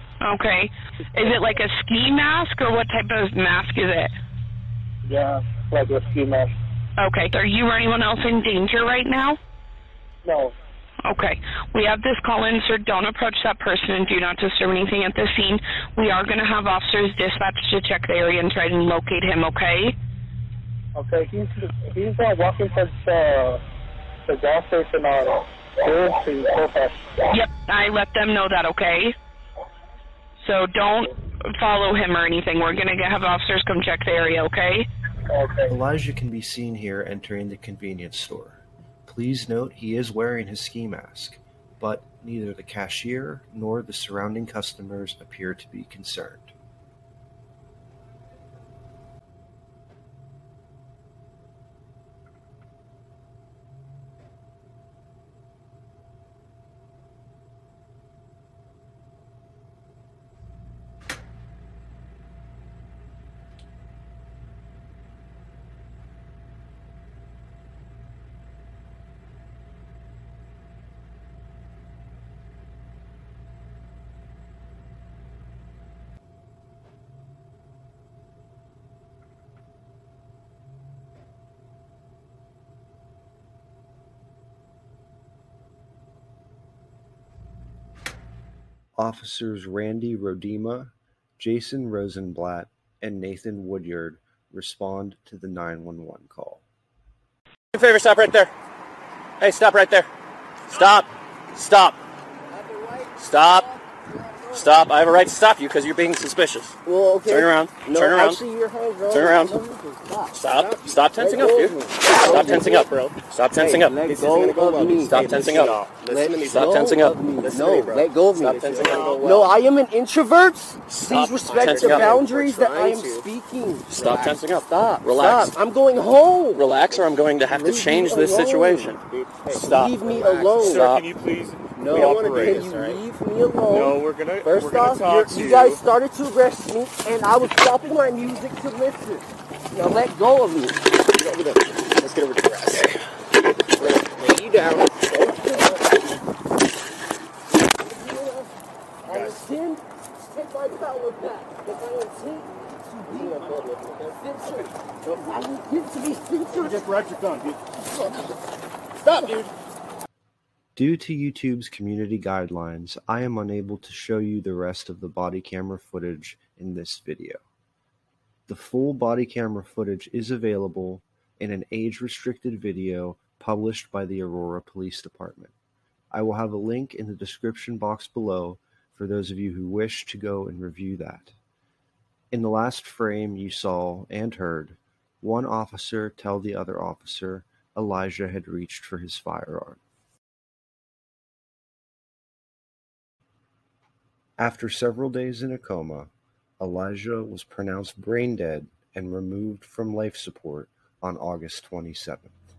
Okay. Is it like a ski mask or what type of mask is it? Yeah, like a ski mask. Okay. Are you or anyone else in danger right now? No. Okay. We have this call in, sir. Don't approach that person and do not disturb anything at the scene. We are going to have officers dispatched to check the area and try to locate him, okay? Okay, he's he's uh, walking towards uh, the gas station on Third Street. Yep. I let them know that, okay? So don't follow him or anything. We're going to have officers come check the area, okay? Elijah can be seen here entering the convenience store. Please note he is wearing his ski mask, but neither the cashier nor the surrounding customers appear to be concerned. Officers Randy Roedema, Jason Rosenblatt, and Nathan Woodyard respond to the 911 call. a favor, stop right there. Hey, stop right there. Stop. Stop. Stop. Stop. I have a right to stop you because you're being suspicious. Well, okay. Turn around. No, Turn around. actually, your hands are Turn around. No, you can Stop. Stop. Stop tensing up, Let dude. go of me. Stop tensing up, bro. Stop tensing Hey, up. let This go isn't gonna go of well. me. Stop Hey, tensing listen up. Let me Stop go tensing up. of me. Listen to No, me, bro. let go of me. Stop tensing up. No, I am an introvert. Stop Please respect tensing the up. boundaries that I am Trying to. speaking. Stop tensing up. Stop. Relax. Stop. I'm going home. Relax, or I'm going to have to Leave me change this alone. situation. Stop. Leave me alone. Stop. Can you please? No, we operate can this, you all right? leave me alone? No, we're gonna. First we're gonna off, talk you're- you guys started to arrest me, and I was stopping my music to listen. Now let go of me. Get over there. Let's get over to grass. Lay you down. I intend to take my power back. If I intend to be a public offender, I will get to be censored. Just grab your gun, dude. Stop, dude. Due to YouTube's community guidelines, I am unable to show you the rest of the body camera footage in this video. The full body camera footage is available in an age-restricted video published by the Aurora Police Department. I will have a link in the description box below for those of you who wish to go and review that. In the last frame you saw and heard, one officer tell the other officer Elijah had reached for his firearm. After several days in a coma, Elijah was pronounced brain dead and removed from life support on August 27th.